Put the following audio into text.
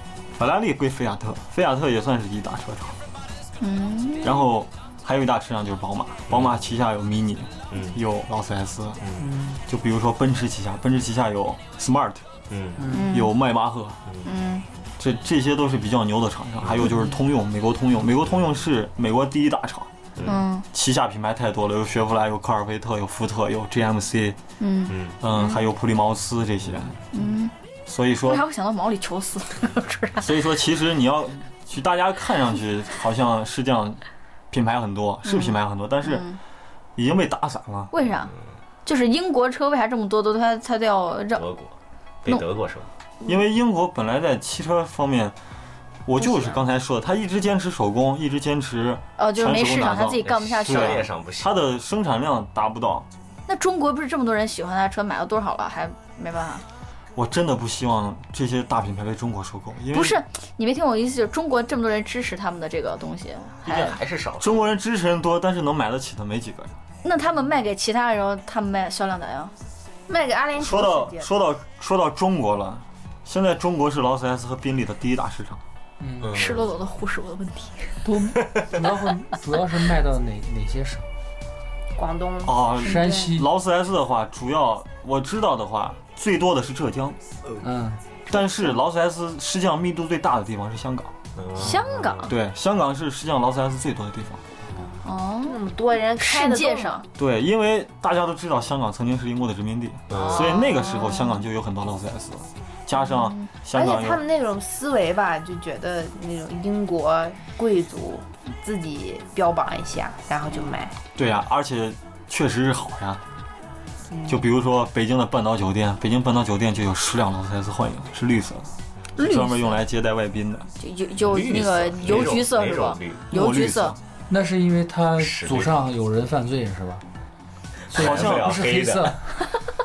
法拉利归菲亚特，菲亚特也算是一大车厂。嗯，然后还有一大车厂就是宝马，宝马旗下有 Mini，嗯有劳斯莱斯，嗯就比如说奔驰旗下，奔驰旗下有 Smart，嗯有迈巴赫，嗯，这这些都是比较牛的厂商。还有就是通用，美国通用，美国通用是美国第一大厂，嗯旗下品牌太多了，有雪佛兰，有科尔菲特，有福特，有 GMC，嗯嗯嗯，还有普利茅斯这些。嗯，所以说为啥，会想到毛里求斯？不知道。所以说，其实你要去，大家看上去好像是这样，品牌很多，是品牌很多，但是嗯已经被打散了。为啥？就是英国车为啥这么多都它它都要嗯让德国被弄德国收。因为英国本来在汽车方面，我就是刚才说的，他一直坚持手工，一直坚持哦，就是没市全手工打场，造他自己干不下去对商啊业了。上不行。它的生产量达不到。那中国不是这么多人喜欢他车，买了多少了，还没办法。我真的不希望这些大品牌被中国收购，因为不是，你没听我意思，就是中国这么多人支持他们的这个东西，毕竟还还是少数。哎中国人支持人多，但是能买得起的没几个人。那他们卖给其他人，他们卖销量咋样？卖给阿联酋说到世界，说到说到中国了，现在中国是劳斯莱斯和宾利的第一大市场。嗯，嗯赤裸裸的忽视我的问题。都主要会主要是卖到哪哪些省？广东啊，山西，劳斯莱斯的话，主要我知道的话，最多的是浙江，嗯，但是劳斯莱斯实际上密度最大的地方是香港。嗯香港对，香港是实际上劳斯莱斯最多的地方。哦，那么多人开世的界动上对，因为大家都知道香港曾经是英国的殖民地，嗯所以那个时候香港就有很多劳斯莱斯，加上香嗯而港且他有们那种思维吧，就觉得那种英国贵族自己标榜一下，然后就买。对呀、而且确实是好呀。就比如说北京的半岛酒店，北京半岛酒店就有十辆劳斯莱斯幻影，是绿色的，是专门用来接待外宾的。有有有绿那色个哪邮种局色哪是种吧？绿邮墨局绿色色，那是因为他是祖上有人犯罪是吧？所以好像不是黑黑色的，